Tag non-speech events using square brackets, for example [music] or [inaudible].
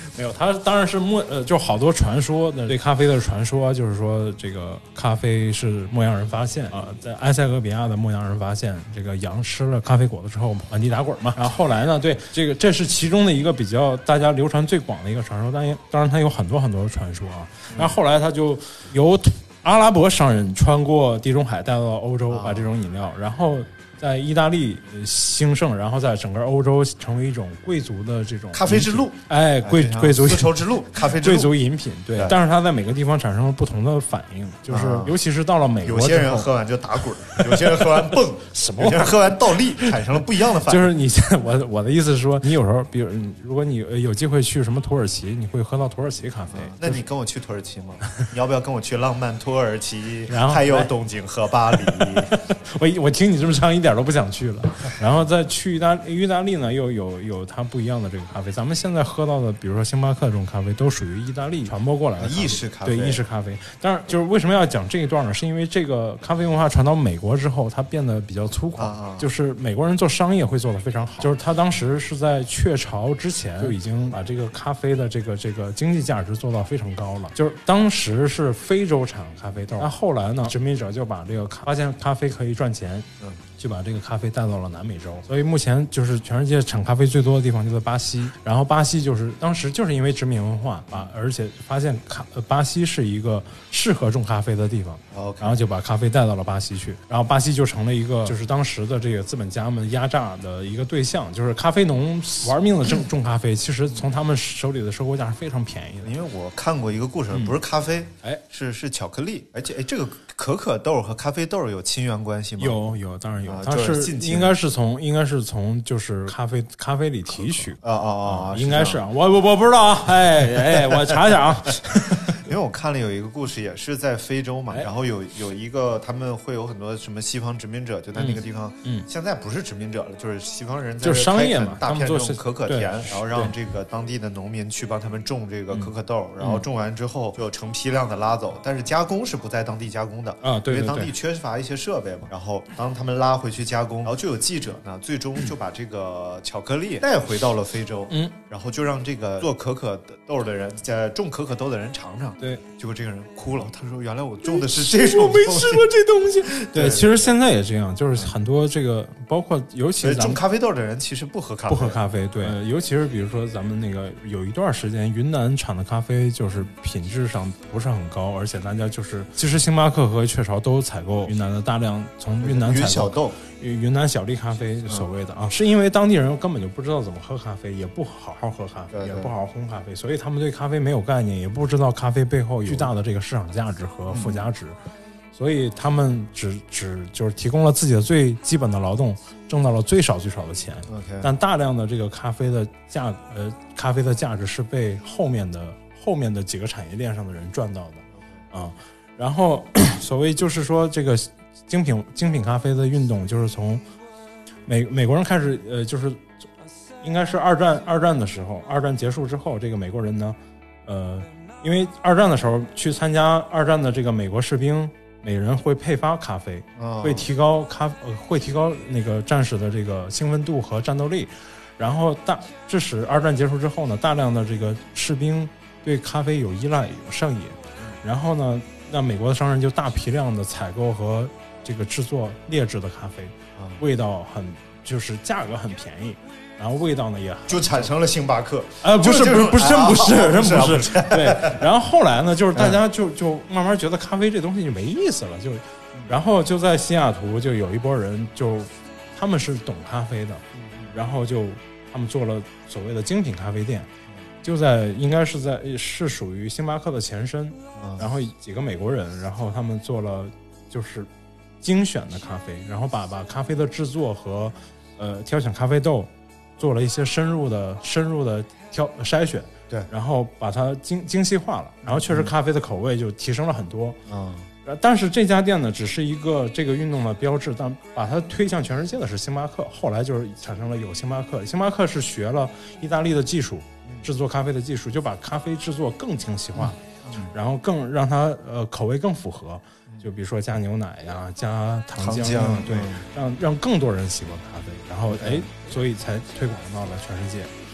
没有，它当然是莫呃，就好多传说的对咖啡的传说，啊就是说这个咖啡是牧羊人发现啊、在埃塞俄比亚的牧羊人发现这个羊吃了咖啡果子之后满地打滚嘛。然后后来呢，对这个这是其中的一个比较大家流传最广的一个传说，当然当然它有很多很多的传说啊。然后后来它就由阿拉伯商人穿过地中海带到欧啊洲，把这种饮料，然后。在意大利呃兴盛，然后在整个欧洲成为一种贵族的这种咖啡之路饮品哎， [laughs] 贵啊贵族丝绸之 [laughs] 路，咖啡之贵路族。饮品，对对，但是它在每个地方产生了不同的反应，就是啊尤其是到了美有国之后，些人喝完就打滚，有些人喝完蹦， [laughs] 什么有玩些意人儿？喝完倒立，产生了不一样的反就应。是你现在，我我的意思是说，你有时候，比如你如果你呃有机会去什么土耳其，你会喝到土耳其咖啡。那你跟我去土耳其吗？ [laughs] 你要不要跟我去浪漫土耳其？ [laughs] 然后还有东京和巴 [laughs] 黎。 [laughs] 我一我听你这么唱，一点都不想去了。然后再去意大意大利呢，又有有它不一样的这个咖啡。咱们现在喝到的，比如说星巴克这种咖啡，都属于意大利传播过来的啊意式咖啡对意式咖啡。但是就是为什么要讲这一段呢？是因为这个咖啡文化传到美国之后，它变得比较粗犷，啊就是美国人做商业会做得非常好。就是他当时是在雀巢之前就已经把这个咖啡的这个这个经济价值做到非常高了。就是当时是非洲产咖啡豆，但后来呢，殖民者就把这个咖发现咖啡可以赚钱，嗯，就把这个咖啡带到了南美洲。所以目前就是全世界产咖啡最多的地方就在巴西。然后巴西就是当时就是因为殖民文化把，而且发现咖呃巴西是一个适合种咖啡的地方， OK 然后就把咖啡带到了巴西去，然后巴西就成了一个就是当时的这个资本家们压榨的一个对象，就是咖啡农玩命的种种咖啡，其实从他们手里的收购价是非常便宜的因。为我看过一个故事，不是咖啡，哎是是巧克力，而且哎，这个可可豆和咖啡豆有亲缘关系吗？有有，当然有啊，它就是是近亲应该是从应该是从就是咖啡咖啡里提取啊啊啊啊！应这该样是啊，我我我不知道啊，哎哎，我查一下 [laughs] 啊，因为我看了有一个故事，也是在非洲嘛，哎然后有有一个他们会有很多什么西方殖民者，就在那个地方，嗯嗯现在不是殖民者了，就是西方人在就是商业开垦嘛大他们片做种事可可对田，然后让这对嗯个当地的农民去帮他们种这个可可豆，然后种完之后就成批量的拉走，但是加工是不在当地加工的啊对因为对当对地缺乏一些设备嘛，然后当他们拉回去加工，然后就有记者呢，最终就把这个巧克力带回到了非洲，嗯，然后就让这个做可可豆的人，在种可可豆的人尝尝，对，结果这个人哭了，他说原来我种的是这种 [laughs] 我没东西吃过这东西。对对，其实现在也这样，就是很多这个，包括尤其所以是咱种们咖啡豆嗯的人其实不喝咖啡，不喝咖啡，对，呃尤其是比如说咱们那个有一段时间，云南产的咖啡就是品质上不是很高，而且大家就是其实星巴克和雀巢都采购云南的大量从云南云采小购豆，云云南小粒咖啡所谓的嗯啊，是因为当地人根本就不知道怎么喝咖啡，也不好好喝咖啡，对也对不好好烘咖啡，所以他们对咖啡没有概念，也不知道咖啡背后有巨大的这个市场价值和附加值，嗯所以他们只只就是提供了自己的最基本的劳动，挣到了最少最少的钱。 OK，但大量的这个咖啡的价呃，咖啡的价值是被后面的后面的几个产业链上的人赚到的啊。然后 [coughs] 所谓就是说这个精品精品咖啡的运动，就是从美美国人开始呃，就是应该是二战二战的时候，二战结束之后，这个美国人呢，呃，因为二战的时候去参加二战的这个美国士兵，每人会配发咖啡。嗯会提高咖、呃、会提高那个战士的这个兴奋度和战斗力。然后大致使二战结束之后呢，大量的这个士兵对咖啡有依赖有上瘾，然后呢，那美国的商人就大批量的采购和这个制作劣质的咖啡，嗯味道很就是价格很便宜，然后味道呢也很就产生了星巴克，呃，不就是就不是不是，真啊不是真是啊不是。 [laughs] 对，然后后来呢，就是大家就就慢慢觉得咖啡这东西就没意思了，就，然后就在西雅图就有一波人就，他们是懂咖啡的，然后就他们做了所谓的精品咖啡店，就在应该是在是属于星巴克的前身，嗯然后几个美国人，然后他们做了就是精选的咖啡，然后把把咖啡的制作和呃挑选咖啡豆做了一些深入的深入的挑筛选，对然后把它精精细化了，然后确实咖啡的口味就提升了很多。嗯，呃但是这家店呢，只是一个这个运动的标志，但把它推向全世界的是星巴克。后来就是产生了有星巴克，星巴克是学了意大利的技术，嗯制作咖啡的技术，就把咖啡制作更精细化，嗯然后更让它呃口味更符合。就比如说加牛奶呀、加糖糖浆浆啊，对嗯，让让更多人喜欢咖啡，然后哎，所以才推广到了全世界。